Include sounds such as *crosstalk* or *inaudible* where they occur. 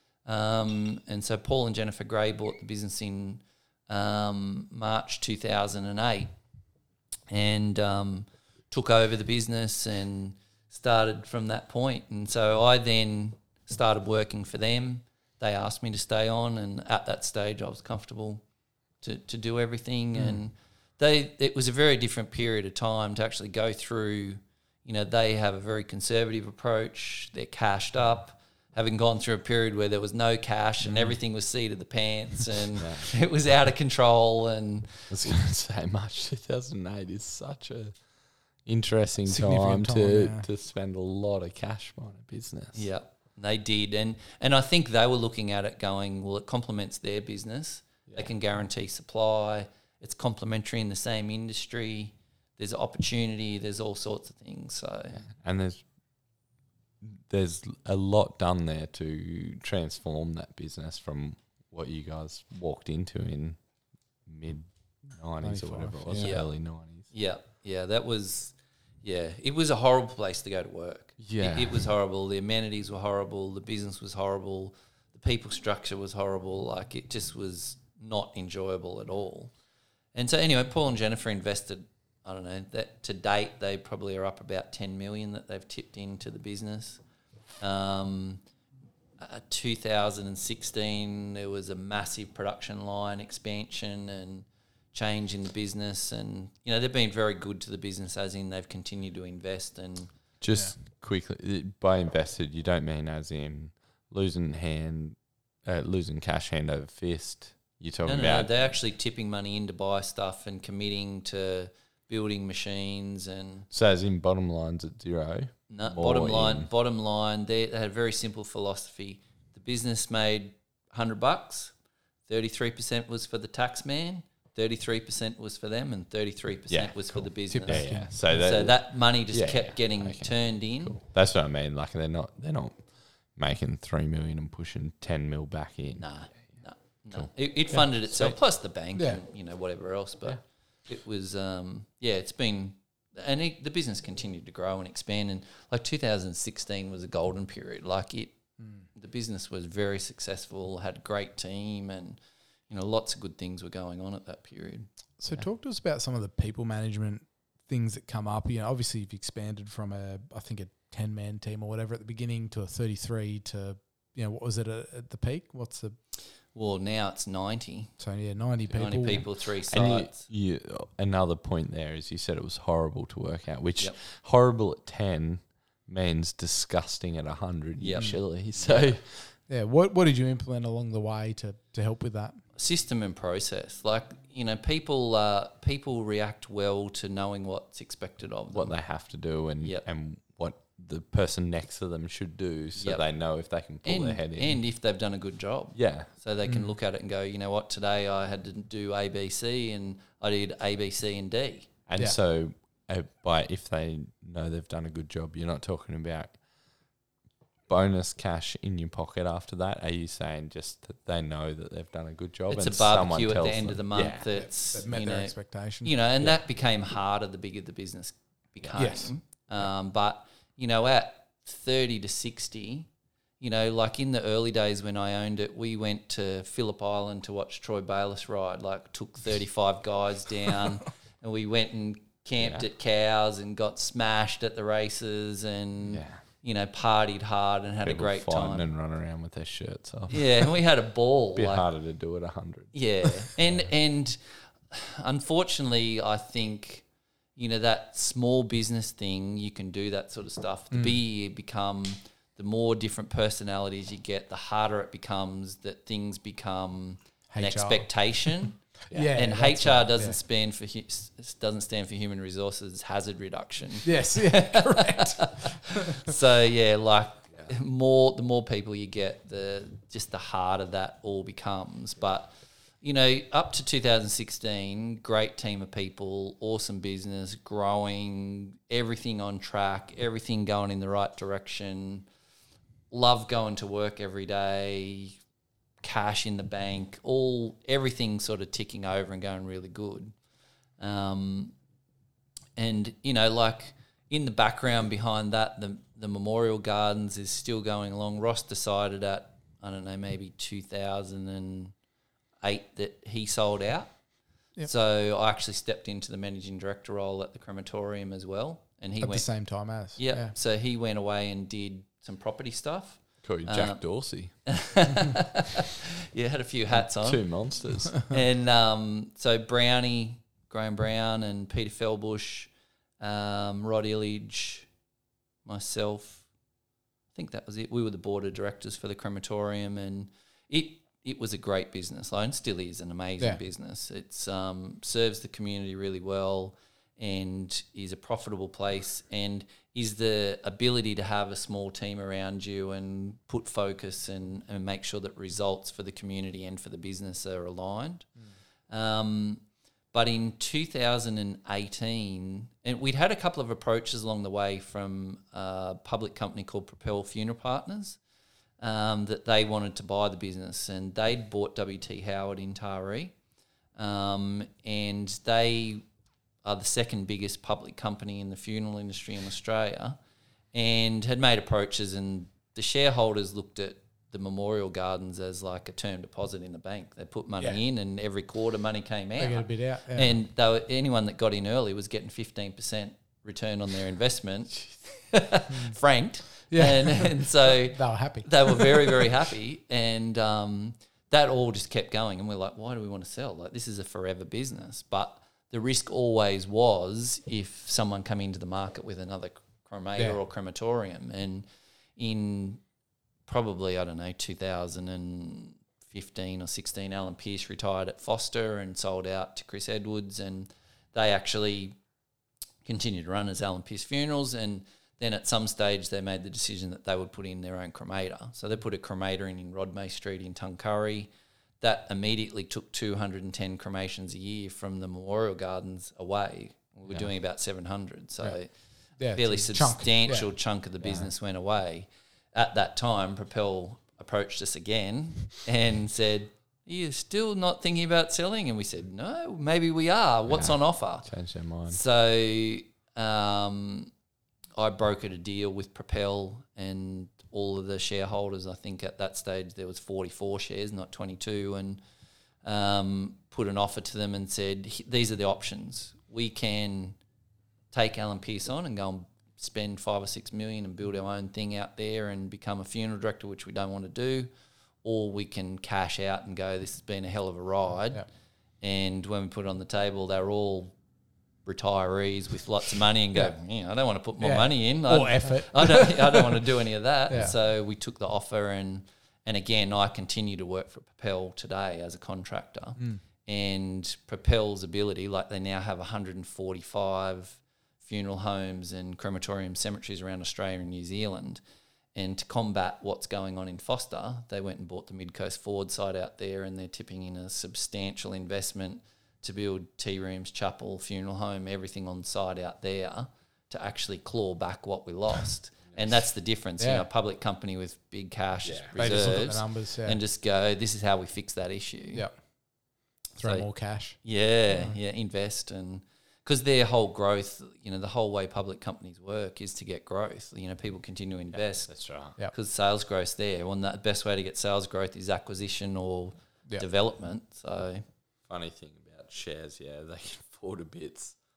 Um, and so Paul and Jennifer Gray bought the business in um, March 2008 and um, took over the business and started from that point. And so I then started working for them. They asked me to stay on, and at that stage, I was comfortable to, to do everything. Mm. And they it was a very different period of time to actually go through. You know, they have a very conservative approach. They're cashed up. Having gone through a period where there was no cash and mm. everything was seat of the pants *laughs* and *laughs* it was out of control and I was going to say March 2008 is such a interesting time, time, to yeah. to spend a lot of cash on a business. Yeah, they did, and and I think they were looking at it going, well, it complements their business. They can guarantee supply. It's complementary in the same industry. There's opportunity. There's all sorts of things. So and there's there's a lot done there to transform that business from what you guys walked into in mid 90s or whatever it was, yeah. early 90s. yeah, yeah, that was yeah, it was a horrible place to go to work. Yeah. it, it was horrible. The amenities were horrible. The business was horrible. The people structure was horrible. Like it just was not enjoyable at all. And so anyway, Paul and Jennifer invested. I don't know that to date they probably are up about ten million that they've tipped into the business. Um, uh, 2016 there was a massive production line expansion and change in the business, and you know they've been very good to the business, as in they've continued to invest and Just quickly, uh, by invested, you don't mean as in losing hand, uh, losing cash hand over fist. You're talking no, no, about they're actually tipping money in to buy stuff and committing to building machines and so as in bottom lines at zero. no, bottom line. in. Bottom line, they, they had a very simple philosophy. The business made hundred bucks. Thirty three percent was for the tax man. Thirty three percent was for them, and thirty three percent Yeah, was for the business. Yeah, yeah. So that, So that money just Yeah, kept yeah. getting Okay. turned in. that's what I mean. Like they're not they're not making three million and pushing ten mil back in. Nah, no, no. It, it funded itself, plus the bank Yeah. and you know whatever else. But it was, um, yeah, it's been, and it, the business continued to grow and expand. And like 2016 was a golden period. Like it, the business was very successful, had a great team, and you know, lots of good things were going on at that period. So talk to us about some of the people management things that come up. You know, obviously you've expanded from a I think a ten man team or whatever at the beginning to a thirty three to you know what was it at, at the peak? What's the Well, now it's 90. so yeah ninety people. 90 people, three And you, sites. you, another point there is you said it was horrible to work out, which Yep. horrible at 10 means disgusting at 100 Yep. usually. So, Yeah. What what did you implement along the way to to help with that? System and process. Like, you know, people uh, people react well to knowing what's expected of them. what they have to do and, Yep. and what the person next to them should do so Yep. they know if they can pull and, their head in. and if they've done a good job. yeah. So they Mm. can look at it and go, you know what, today I had to do A, B, C, and I did A, B, C, and D. And Yeah. so, uh, by if they know they've done a good job, you're not talking about bonus cash in your pocket after that. Are you saying just that they know that they've done a good job? It's a and someone barbecue at the end of the month Yeah. that's, That met you their know, expectations. you know, and that became harder the bigger the business became. Yes. Um, but you know, at thirty to sixty, you know, like in the early days when I owned it, we went to Phillip Island to watch Troy Bayliss ride. Like, took thirty-five guys *laughs* down, and we went and camped Yeah. at Cowes and got smashed at the races, and Yeah. You know, partied hard and had People a great time. and run around with their shirts off. Yeah, and we had a *laughs* ball. bit like, harder to do at 100. yeah, *laughs* and and unfortunately, I think you know that small business thing. You can do that sort of stuff. The mm. bigger you become, the more different personalities you get, the harder it becomes. That things become an expectation. *laughs* Yeah, and HR right, doesn't yeah. stand for hu- doesn't stand for human resources hazard reduction. Yes. Yeah. *laughs* Correct. so yeah, like more the more people you get, the just the harder that all becomes. But you know, up to 2016, great team of people, awesome business, growing, everything on track, everything going in the right direction. Love going to work every day, cash in the bank, all everything sort of ticking over and going really good. Um, and you know, like in the background behind that, the the Memorial Gardens is still going along. Ross decided at I don't know maybe two thousand and eight that he sold out. Yep. So I actually stepped into the managing director role at the crematorium as well, and he At the same time as. Yep. Yeah. So he went away and did some property stuff. Call you Jack Uh, Dorsey. *laughs* Yeah, had a few hats on. Two monsters. *laughs* and um, so Brownie, Graham Brown, and Peter Fellbush, um, Rod Illich, myself. I think that was it. We were the board of directors for the crematorium, and it it was a great business. Like, and still is an amazing Yeah. business. It's um, serves the community really well, and is a profitable place, and is the ability to have a small team around you and put focus and, and make sure that results for the community and for the business are aligned. Um, but in 2018, and we'd had a couple of approaches along the way from a public company called Propel Funeral Partners um, that they wanted to buy the business, and they'd bought WT Howard in Taree, um, and they are the second biggest public company in the funeral industry in Australia, and had made approaches, and the shareholders looked at the memorial gardens as like a term deposit in the bank. They put money Yeah. in, and every quarter money came out. They get a bit out. Yeah. And they were, anyone that got in early was getting fifteen percent return on their investment, *laughs* *laughs* franked. Yeah. And, and so *laughs* they were happy. they were very very happy, and um, that all just kept going. And we're like, why do we want to sell? Like this is a forever business, but the risk always was if someone come into the market with another cremator Yeah. or crematorium, and in probably I don't know 2015 or 16, Alan Pierce retired at Foster and sold out to Chris Edwards, and they actually continued to run as Alan Pierce Funerals, and then at some stage they made the decision that they would put in their own cremator. So they put a cremator in in Rodmay Street in Tuncurry. That immediately took 210 cremations a year from the Memorial Gardens away. We were Yeah. doing about 700. So Yeah. Yeah, fairly a chunk. substantial Yeah. chunk of the business went away. At that time, Propel approached us again and said, Are you still not thinking about selling? And we said, No, maybe we are. What's on offer? Change their mind. So um, I brokered a deal with Propel and all of the shareholders. I think at that stage there was 44 shares, not 22. And um, put an offer to them and said, "These are the options. We can take Alan Pierce on and go and spend five or six million and build our own thing out there and become a funeral director, which we don't want to do, or we can cash out and go. This has been a hell of a ride." Yeah. And when we put it on the table, they were all retirees with lots of money and go, yeah, I don't want to put more Yeah. money in. Or I, effort. I don't, I don't want to do any of that. Yeah. So we took the offer and and again, I continue to work for Propel today as a contractor. Hmm. And Propel's ability, like they now have 145 funeral homes and crematorium cemeteries around Australia and New Zealand. And to combat what's going on in Foster, they went and bought the Mid Coast Ford site out there, and they're tipping in a substantial investment to build tea rooms, chapel, funeral home, everything on site out there to actually claw back what we lost. And that's the difference. You know, a public company with big cash They just look at the reserves numbers. Yeah. and just go, this is how we fix that issue. yeah. Throw So- more cash. Yeah, yeah, invest and because their whole growth, you know, the whole way public companies work is to get growth. You know, people continue to invest That's right. Yeah. because sales growth there. Well, the best way to get sales growth is acquisition or Yeah. development. So Funny thing shares, yeah, they can fall to bits